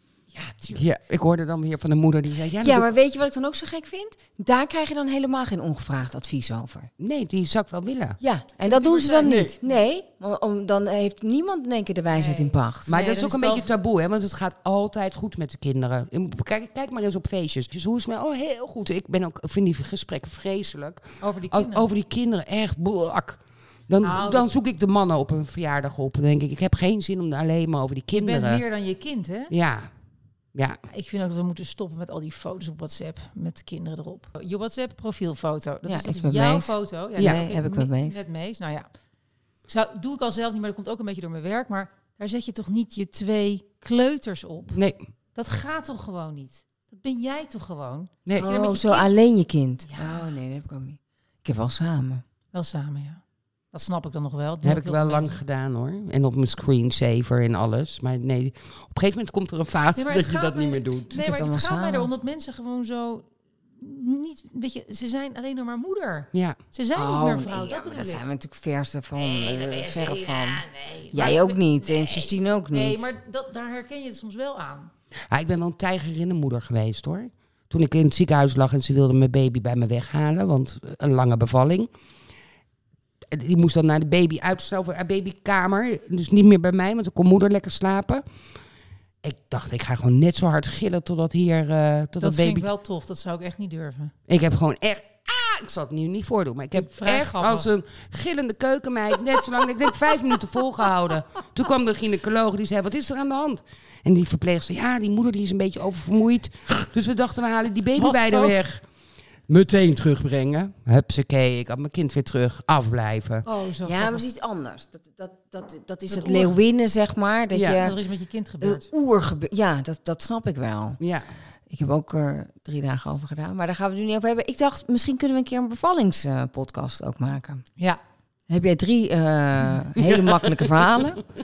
Ja, tuurlijk. Ja, ik hoorde dan weer van de moeder die zei... Ja, Ja, dat- maar weet je wat ik dan ook zo gek vind? Daar krijg je dan helemaal geen ongevraagd advies over. Nee, die zou ik wel willen. Ja, en dat doen ze dan niet. Nee, want om, dan heeft niemand in één keer de wijsheid in pacht. Maar Nee, dat is dan ook een is het beetje taboe, hè? Want het gaat altijd goed met de kinderen. Kijk, kijk maar eens op feestjes. Dus hoe is het? nou? Oh, heel goed. Ik ben ook, ik vind die gesprekken vreselijk. Over die Als- kinderen. over die kinderen, echt blak. Dan, Nou, dan dat- zoek ik de mannen op een verjaardag op. Dan denk ik, ik heb geen zin om alleen maar over die Je bent kinderen. meer dan je kind, hè? Ja. Ja. Ik vind ook dat we moeten stoppen met al die foto's op WhatsApp met kinderen erop. Je WhatsApp profielfoto, dat is Ja, is natuurlijk met jouw Mees. foto. Ja, die heb ik met me- Mees. Met Mees, nou ja. Ik Zou, doe ik al zelf niet, maar dat komt ook een beetje door mijn werk. Maar daar zet je toch niet je twee kleuters op? Nee. Dat gaat toch gewoon niet? Dat ben jij toch gewoon? Nee. je dan met oh, je zo kind- alleen je kind. Ja. Oh nee, dat heb ik ook niet. Ik heb wel samen. Wel samen, ja. Dat snap ik dan nog wel. Dat heb ik wel lang gedaan hoor. En op mijn screensaver en alles. Maar nee, op een gegeven moment komt er een fase Nee, maar het dat je gaat dat niet mij- meer doet. Nee, heb maar het het allemaal gaat mij samen. erom dat mensen gewoon zo niet... Weet je, ze zijn alleen nog maar moeder. Ja. Ze zijn oh niet meer vrouw. nee, ja, dat maar bedoel dat ik. zijn we natuurlijk verse van. eh, verre van. Nee, Jij maar- ook niet en Justine ook niet. Nee, maar dat, daar herken je het soms wel aan. Ja, ik ben wel een tijgerinnenmoeder geweest hoor. Toen ik in het ziekenhuis lag en ze wilde mijn baby bij me weghalen, want een lange bevalling. Die moest dan naar de baby uitstel, haar babykamer. Dus niet meer bij mij, want dan kon moeder lekker slapen. Ik dacht, ik ga gewoon net zo hard gillen totdat hier, eh tot Dat, dat vind baby... ik wel tof. Dat zou ik echt niet durven. Ik heb gewoon echt... Ah, ik zal het nu niet voordoen, maar ik heb Vrij echt grappig. als een gillende keukenmeid net zo lang, ik denk vijf minuten volgehouden. Toen kwam de gynaecoloog, die zei, wat is er aan de hand? En die verpleegster, ja, die moeder die is een beetje oververmoeid. Dus we dachten, we halen die baby Was bij de zo. weg. Meteen terugbrengen. Hupsakee, ik had mijn kind weer terug. Afblijven. Oh, zo ja, maar het is iets anders. Dat, dat, dat, dat is Dat het oer- leeuwinnen, zeg maar. Dat Ja. er je is met je kind eh, gebeurd. oergebe- Ja, dat, dat snap ik wel. Ja. Ik heb ook er drie dagen over gedaan, maar daar gaan we het nu niet over hebben. Ik dacht, misschien kunnen we een keer een bevallingspodcast ook maken. Ja. Dan heb jij drie eh, hele makkelijke verhalen.